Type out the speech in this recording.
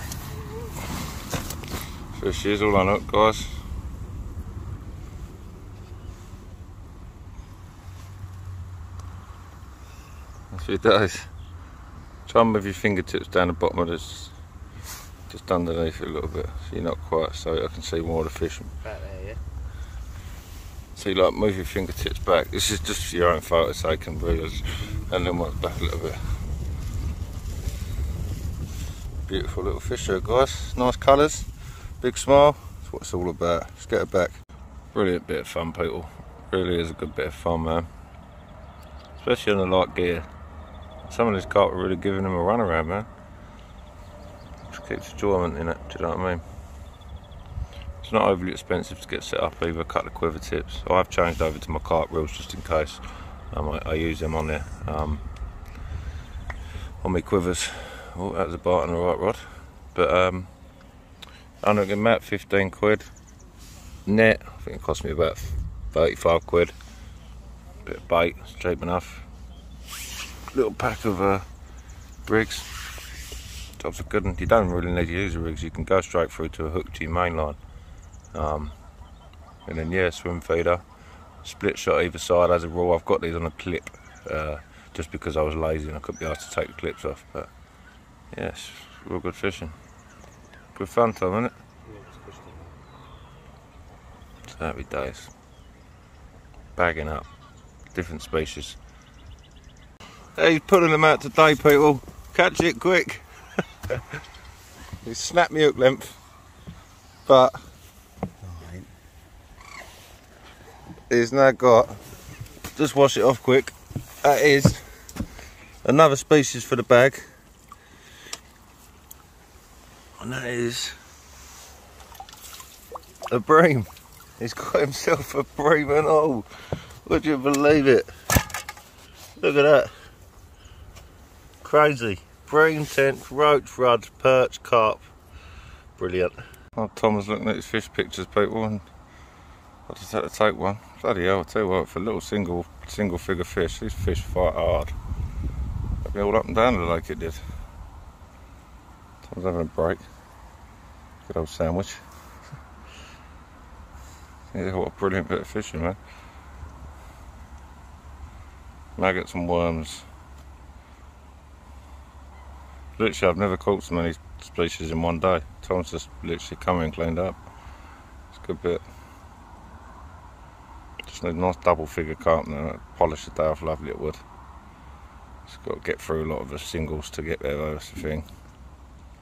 Fish is all on hook, guys. A few days. Try and move your fingertips down the bottom of this, just underneath it a little bit, so you're not quite, so I can see more of the fish. Back there, yeah. So you like move your fingertips back. This is just your own photo sake and and then work back a little bit. Beautiful little fish there, guys. Nice colours, big smile. That's what it's all about. Let's get it back. Brilliant bit of fun, people. Really is a good bit of fun, man. Especially on the light gear. Some of these carp are really giving them a run around, man. Just keeps enjoyment in it, do you know what I mean? It's not overly expensive to get set up either, a couple of quiver tips. I've changed over to my carp reels just in case. Um, I, I use them on there. Um, on my quivers. Oh, that was a bite on the right rod. But um, looking about 15 quid. Net, I think it cost me about 35 quid. Bit of bait, it's cheap enough. Little pack of uh, rigs. Jobs are good, and you don't really need to use the rigs. You can go straight through to a hook to your main line. Um, and then yeah, swim feeder, split shot either side as a rule. I've got these on a clip uh, just because I was lazy and I couldn't be asked to take the clips off. But yes, real good fishing. Good fun time, isn't it? So happy days. Bagging up different species. Hey, he's putting them out today, people. Catch it quick. he's snapped me hook length, but Right. He's now got. Just wash it off quick. That is another species for the bag, and that is a bream. He's got himself a bream and all. Would you believe it? Look at that. Crazy. Bream, tench, roach, rudd, perch, carp. Brilliant. Oh, Tom was looking at his fish pictures, people, and I just had to take one. Bloody hell, I tell you what, for a little single single figure fish, these fish fight hard. Me all up and down lake it did. Tom's having a break. Good old sandwich. yeah, what a brilliant bit of fishing, man. Maggots and worms. Literally, I've never caught so many species in one day. Tom's just literally come and cleaned up. It's a good bit. A nice double figure carp now. Polish day off lovely it would. Just got to get through a lot of the singles to get there though, that's the thing.